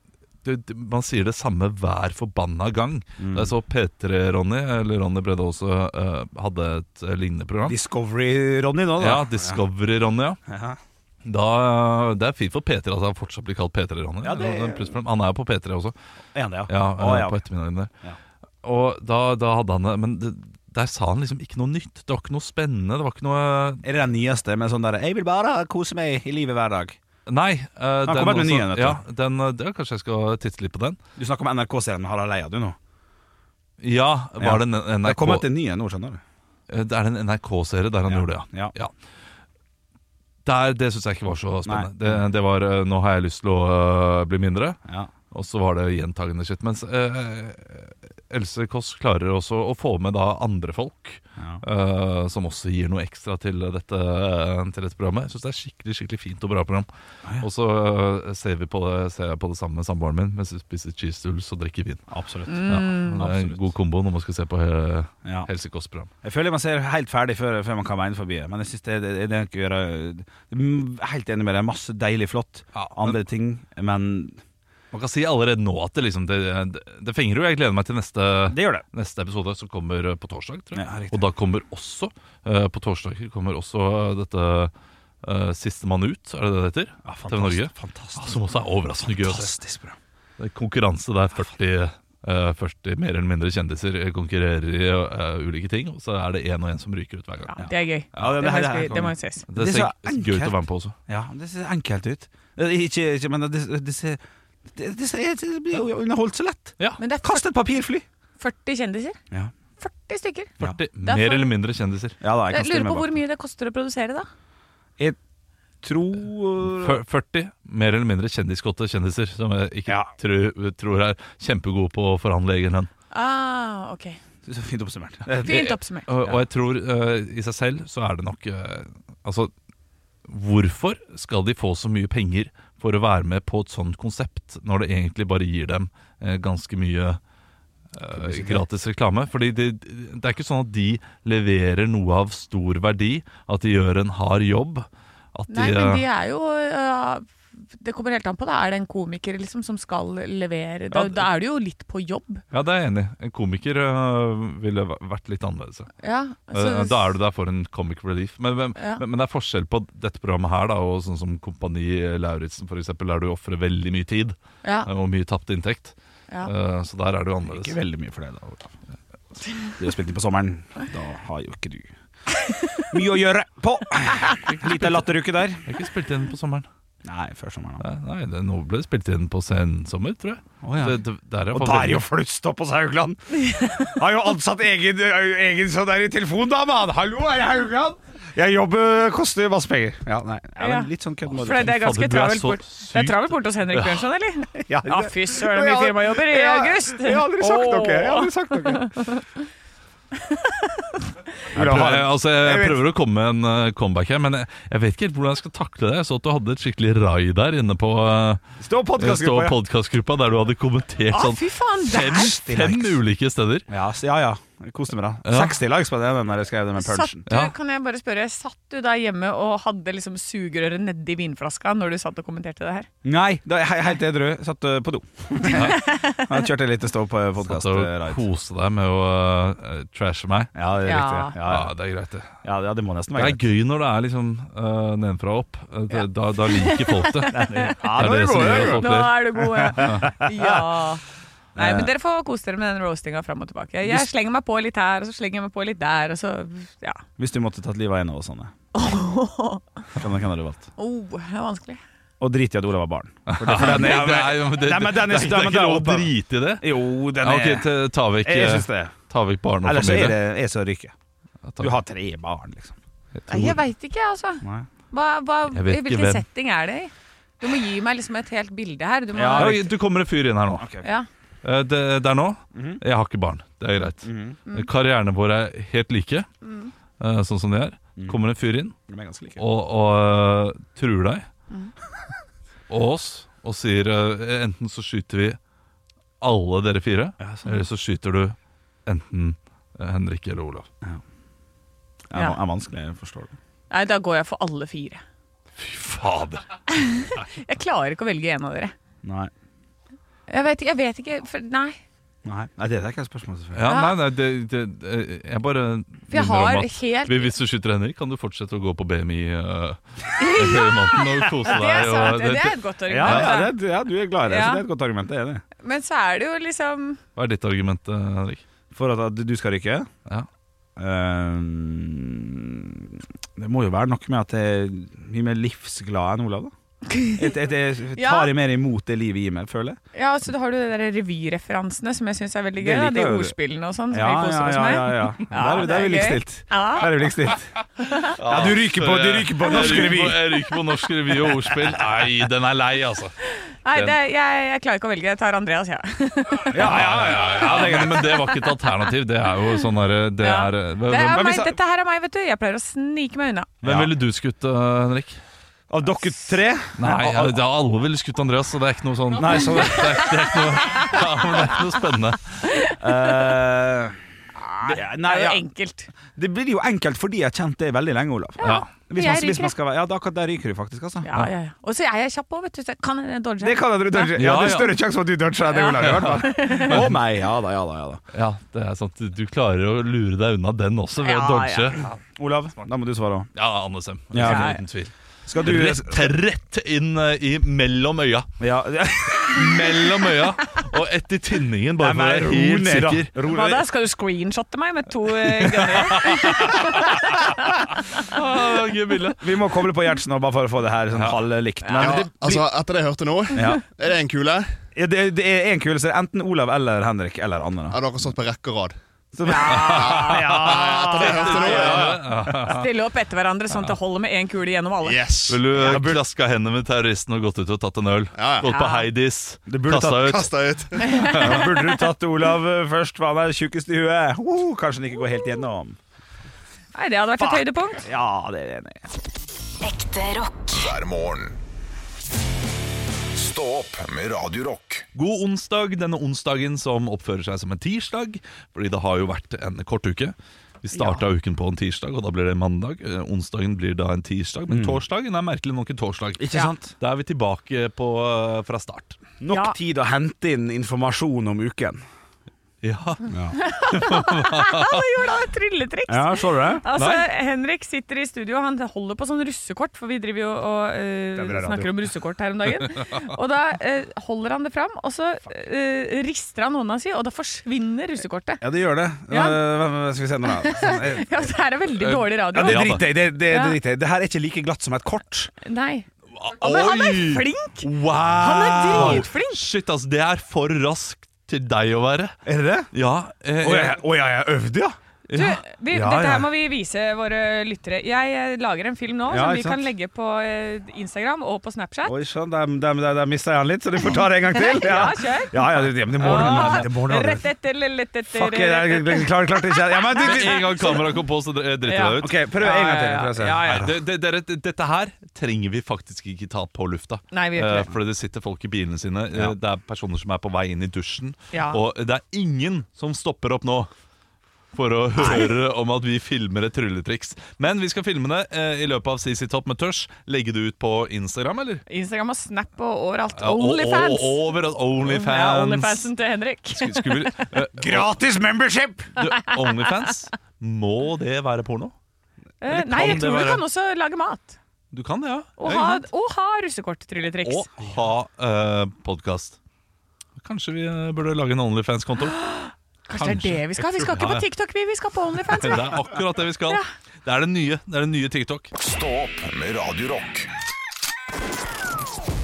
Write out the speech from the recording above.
det, det, man sier det samme hver forbanna gang. Mm. Da jeg så P3-Ronny, eller Ronny Brede Aase, eh, hadde et eh, lignende program. Discovery-Ronny nå, da. Ja, Discovery-Ronny, ja. Ja. Da, eh, det er fint for P3 at han fortsatt blir kalt P3-Ronny. Ja, det- Han er jo på P3 også, Er han det, ja, Å, ja. på ettermiddagen der. Ja. Og da, da hadde han det, men det, der sa han liksom ikke noe nytt. Det var ikke noe spennende. Det var ikke noe Er det den nyeste med sånn derre 'Jeg vil bare kose meg i livet hver dag'? Nei. eh, den kommer med også- ny en, vet du. Ja, den, eh, det, kanskje jeg skal titte litt på den. Du snakker om NRK-serien med Harald Eia, du nå. Ja, var Ja. det en en Det NRK kommer til en ny en nå, skjønner du. Eh, Det er en NRK-serie der han gjorde det, ja. ja. Der, det syns jeg ikke var så spennende. Det, det var eh, 'nå har jeg lyst til å eh, bli mindre'. Ja. Og så var det gjentagende shit. Mens eh, Else Kåss klarer også å få med da andre folk, Ja. eh, som også gir noe ekstra til dette, eh, til dette programmet. Jeg syns det er skikkelig skikkelig fint og bra program. Og så eh, ser, vi på det, ser jeg på det samme med samboeren min mens vi spiser cheese doodles og drikker vin. Absolutt. Ja, Mm, det er en Mm, Absolutt. god kombo når man skal se på he Ja. helsekostprogram. Jeg føler man ser helt ferdig før, før man kan veien forbi. Men jeg synes det, det, det er ikke å gjøre Mm, Helt enig med deg. Masse deilig flott. Ja, men- Andre ting. Men Man kan si allerede nå at det, liksom, det, det, det fenger jo. Jeg gleder meg til neste det gjør det. Neste episode som kommer eh, på torsdag, tror jeg. Ja, riktig. og da kommer også eh, på torsdag kommer også eh, dette eh, Sistemann ut, er det det det heter? Ja, TV Norge. Ah, Ja, Fantastisk, som også er overraskende gøy å se. fantastisk bra. Det er Konkurranse der 40, eh, 40 mer eller mindre kjendiser eh, konkurrerer i eh, ulike ting, og så er det én og én som ryker ut hver Ja, gang. det er gøy. Ja, det- det, må det- jeg det- skri- det må jo ses. Det Det er ser så gøy ut enkelt. å være med på også. Ja, det ser enkelt ut. Eh, Ikke, ikke men det, det ser det, det, ser, det blir jo underholdt så lett. Ja, Men det er Kast et papirfly! 40 kjendiser. Ja, 40 stykker. 40 er for- mer eller mindre kjendiser. ja da, jeg Jeg kan stille lurer meg på hvor bak. mye det koster å produsere, da. Tro eh, Fyr- 40 mer eller mindre kjendiskåte kjendiser, som jeg ikke Ja. tror, tror er kjempegode på å forhandle egen lønn. Ah, ok. Så fint oppsummert. Fint oppsummert. Og, og jeg tror eh, i seg selv så er det nok eh, Altså, hvorfor skal de få så mye penger for å være med på et sånt konsept, når det egentlig bare gir dem eh, ganske mye eh, gratis reklame? Fordi det, det er ikke sånn at de leverer noe av stor verdi, at de gjør en hard jobb. At de, Nei, men de eh, er jo øh, Det kommer helt an på. da Er det en komiker liksom som skal levere? Ja, Da, det- da er du jo litt på jobb. Ja, det er jeg enig i. En komiker eh, ville væ- vært litt annerledes. Ja, Eh, Da er du der for en comic relief. Men, men, Ja. men, men det er forskjell på dette programmet her da, og sånn som Kompani Lauritzen, for eksempel, der du ofrer veldig mye tid ja, eh, og mye tapt inntekt. ja. Eh, Så der er det jo Ikke annerledes. veldig mye for det, da. Olav. Du har spilt inn på sommeren. Da har jo ikke du mye å gjøre på! Lita latteruke der. Jeg har ikke spilt inn på sommeren. Nei, før sommeren. da. Nei, nei det, Nå ble det spilt inn på sensommer, tror jeg. Det, det, der er Og jeg da er veldig- jo flust opp hos Haugland! Har jo ansatt egen, egen sånn der i telefondame! han. Hallo, er jeg Haugland? Jeg jobber koster masse penger. Ja, nei. Ja, Ja. men litt sånn kødd må For det, det er ganske Fader, du er travelt så bort. Det er sykt- travelt borte hos Henrik Bjørnson, eller? Ja, Ja, fy søren, mye firmajobber i Ja, august! Jeg har aldri sagt noe. Jeg har Åh. aldri sagt noe. Jeg Vil du ha prøver, det? altså, jeg Jeg vet. prøver å komme med en eh, comeback her, men jeg, jeg vet ikke helt hvordan jeg skal takle det. Jeg så at du hadde et skikkelig rai der inne på uh, Stå podcastgruppa, ja. podkastgruppa, der du hadde kommentert Å, sånn Ah, fy faen! fem, Der fem ulike steder. Ja, s- ja, ja. Jeg Koste meg, da. Ja. 60 likes på den den der jeg skrev det med satt punchen. du, Ja. kan jeg bare spørre, satt du der hjemme og hadde liksom sugerøret nedi vinflaska når du satt og kommenterte det her? Nei, da er jeg he- helt edru. Satt uh, på do. Jeg kjørte litt stå på Satt podkast. og Ja, koste deg med å eh, trashe meg. det er Ja. riktig. Ja, Ja, ja. det er greit, det. ja, ja det må nesten Det være er gøy når det er liksom eh, nedenfra og opp. Eh, det- Da, da liker folk det. Det Ja, er det som gjør at folk Nå ler. er du god, ja. ja. Nei, men Dere får kose dere med den roastinga fram og tilbake. Jeg slenger meg på litt her, og så slenger jeg meg på litt der, og så ja. Hvis du måtte tatt livet av en av oss, Anne, hvem hvem hadde du valgt? Oh, det er vanskelig. Og drit i at Olav var barn. For det- for Nei, den det er- er jo- det- det- det Nei, men den er- er den er ikke lov å oppe. drite i det. Jo, den Ja, er ok, ta- ta vekk, Jeg, jeg eh, syns det. ta vekk barn og Ellers så er familie. det jeg så ryker. Ja, ta Du vekk. har tre barn, liksom. Nei, jeg veit ikke, altså. Nei. Hva, hva, Jeg vet i ikke hvilken hvem. setting er det i? Du må gi meg liksom et helt bilde her. Du må, Ja, Ja, du kommer en fyr inn her nå. Ok. ja. Eh, Det, det er nå. Mhm. Jeg har ikke barn. Det er greit. Mm. Karrierene våre er helt like, eh, sånn som de er. Mm. Kommer en fyr inn De er ganske like. og, og eh, truer deg Mm. og oss og sier eh, enten så skyter vi alle dere fire, eller så skyter du enten eh, Henrik eller Olav. Det er, er vanskelig, jeg forstår det. Nei, da går jeg for alle fire. Fy fader! Jeg klarer ikke å velge en av dere. Nei. Jeg vet, ikke- jeg vet ikke for, Nei. Nei, Nei det er ikke et spørsmål, selvfølgelig. Ja, nei, Ja. nei, det, det, eh, jeg bare For jeg minner om har at- helt Hvis du skyter Henrik, kan du fortsette å gå på BMI eh, en hel måned og kose deg. Det er og- sant. Det er et godt Ja, argument. ja, da. det, er- ja, du er glad i det, Ja. så det er et godt argument. Det er det. Men så er det jo liksom Hva er ditt argument, eh, Henrik? For at at du skal ryke? Ja. Ehm, det må jo være noe med at jeg er mye mer livsglad enn Olav, da. liksom- Jeg, jeg, jeg Ja. tar jeg mer imot det livet gir meg, føler jeg. Ja, så da har du de der revyreferansene som jeg syns er Det veldig gøy. da. liker De jeg jo. ordspillene og sånn. som Ja, vi koser ja, oss ja, med. ja, ja. Der, er- der er vi det er gøy. likestilt. Der Ja. er vi likestilt. Ja, du ryker på, du ryker på norsk Jeg ryker revy. på- Jeg ryker på norsk revy og ordspill. Nei, den er lei, altså. Nei, det, jeg, jeg klarer ikke å velge. Jeg tar Andreas, jeg. Ja. Ja, ja, ja. Ja, men, men det var ikke et alternativ. Det er jo sånn derre det Ja. er, eh, Det er hvem, hvis meg, jeg- dette her er meg, vet du. Jeg pleier å snike meg unna. hvem ville du skutt, eh, Henrik? Av dere tre? Nei, Av- av- det er alle ville skutt Andreas, så det er ikke noe sånn Nei, så- det, er, det, er ikke noe, ja, men det er ikke noe spennende. Eh, det, nei, Det er jo ja. enkelt. det blir jo enkelt fordi jeg har kjent det veldig lenge, Olav. Ja. Hvis jeg man, hvis ryker. man skal være, ja, da, akkurat der ryker du faktisk, altså. Ja, ja, ja. Og så er jeg kjapp òg, vet du. Så jeg kan en dodge. Det kan jeg tro. dodge. Ja, Ja, det ja. er større sjanse for at du dodger enn det Olav gjør, i hvert fall. Å nei, ja da, ja da, ja da. Ja, det er sant. Du klarer å lure deg unna den også ved å Ja, dodge. Olav, da må du svare òg. Ja, Anne Sem. Ja. Altså, Uten tvil. Skal du Rett, rett inn eh, i mellom øya. Ja, Mellom øya og etter tinningen, bare for å være helt sikker. Ro Hva ned. da? Skal du screenshotte meg med to eh, gunner? Ah, gøy bilde. Vi må koble på Gjertsen nå, bare for å få det her sånn halvlikt. Men Ja, det, altså, etter det jeg hørte nå, Ja. er det en kule. ja, det, det er én kule, så det er enten Olav eller Henrik eller Anne. Da. Hadde dere stått på rekke og rad. Så, ja, Etter det jeg hørte nå, ja. Stille opp etter hverandre sånn at det holder med én kule gjennom alle. Yes. Vil du eh, klaska hendene med terroristen og gått ut og tatt en øl? Ja, ja. Gått på Ja. Heidis, Du burde kasta tatt- ut. Kast deg ut. Da burde du tatt Olav eh, først, for han er tjukkest i huet. Oh, kanskje han ikke går helt gjennom. Nei, det hadde vært et høydepunkt. Ja, det er jeg enig. i. Ekte rock. hver morgen. Stå opp med Radio Rock. God onsdag, denne onsdagen som oppfører seg som en tirsdag, fordi det har jo vært en kort uke. Vi starta uken på en tirsdag, og da blir det mandag. Eh, Onsdagen blir da en tirsdag, Mm. men torsdagen er merkelig nok en torsdag. Ikke sant? Da er vi tilbake på, eh, fra start. Nok Ja. tid å hente inn informasjon om uken. Ja, Alle gjorde da et trylletriks. Ja, så du det? Altså, Henrik sitter i studio, han holder på sånn russekort, for vi driver jo og eh, Det er bra radio. snakker om russekort her om dagen. Og da eh, holder han det fram, og så eh, rister han hånda si, og da forsvinner russekortet. Ja, det gjør det. Ja. Eh, hva skal vi se nå, da? Sånn, eh, Ja, det her er veldig dårlig Ja, det radio. Ja, da. driter jeg i. Det, det, det, Ja. driter jeg i. det her er ikke like glatt som et kort. Nei. Oi! men han er flink! Wow! Han er dritflink! Shit, altså, det er for raskt til deg å være. Er det det? Ja, eh, Å ja, jeg- å, ja, jeg øvde, ja! Du, vi, Ja, dette ja. her må vi vise våre lyttere. Jeg eh, lager en film nå Ja, som ikke vi sant? kan legge på eh, Instagram og på Snapchat. Oi sann, der, der, der, der mista jeg han litt, så du får ta det en gang til. Ja, kjør. Ja, ja, det, ja, men det må du. Ah, Det må du. Rett etter, lett etter Fuck, jeg, jeg, jeg, jeg klarte klarte ikke ja, men, du, eh, Med du, en gang kameraet kom på, så dr- eh, driter Ja. jeg det ut. OK, prøv en gang til. Ja, ja, Prøv å se. ja, ja. Nei, det, det, dere, det- dette her trenger vi faktisk ikke ta på lufta. Nei, vi gjør ikke Eh, det. fordi det sitter folk i bilene sine. eh, Ja. Det er personer som er på vei inn i dusjen. Ja. Og det er ingen som stopper opp nå for å høre om at vi filmer et trylletriks. Men vi skal filme det eh, i løpet av CC Topp med tørs. Legge det ut på Instagram, eller? Instagram og Snap og overalt. Ja, og- Onlyfans! Og, over at Ja, Onlyfans. Onlyfansen til Henrik. Skulle- skulle vi- eh, Gratis membership! du, Onlyfans, må det være porno? Eh, Nei, jeg det tror du være- kan også lage mat. Du kan det, ja. Og Ja, ha, ikke sant? og ha russekort-trylletriks. og ha uh, podkast. Kanskje vi eh, burde lage en Onlyfans-konto? Kanskje det er det vi skal? Vi skal ikke Ja, på ja. TikTok, vi. Vi skal på Onlyfans. Det vi. er akkurat det vi skal. Ja. Det er det nye, det er det nye TikTok. Stå opp med Radio Rock.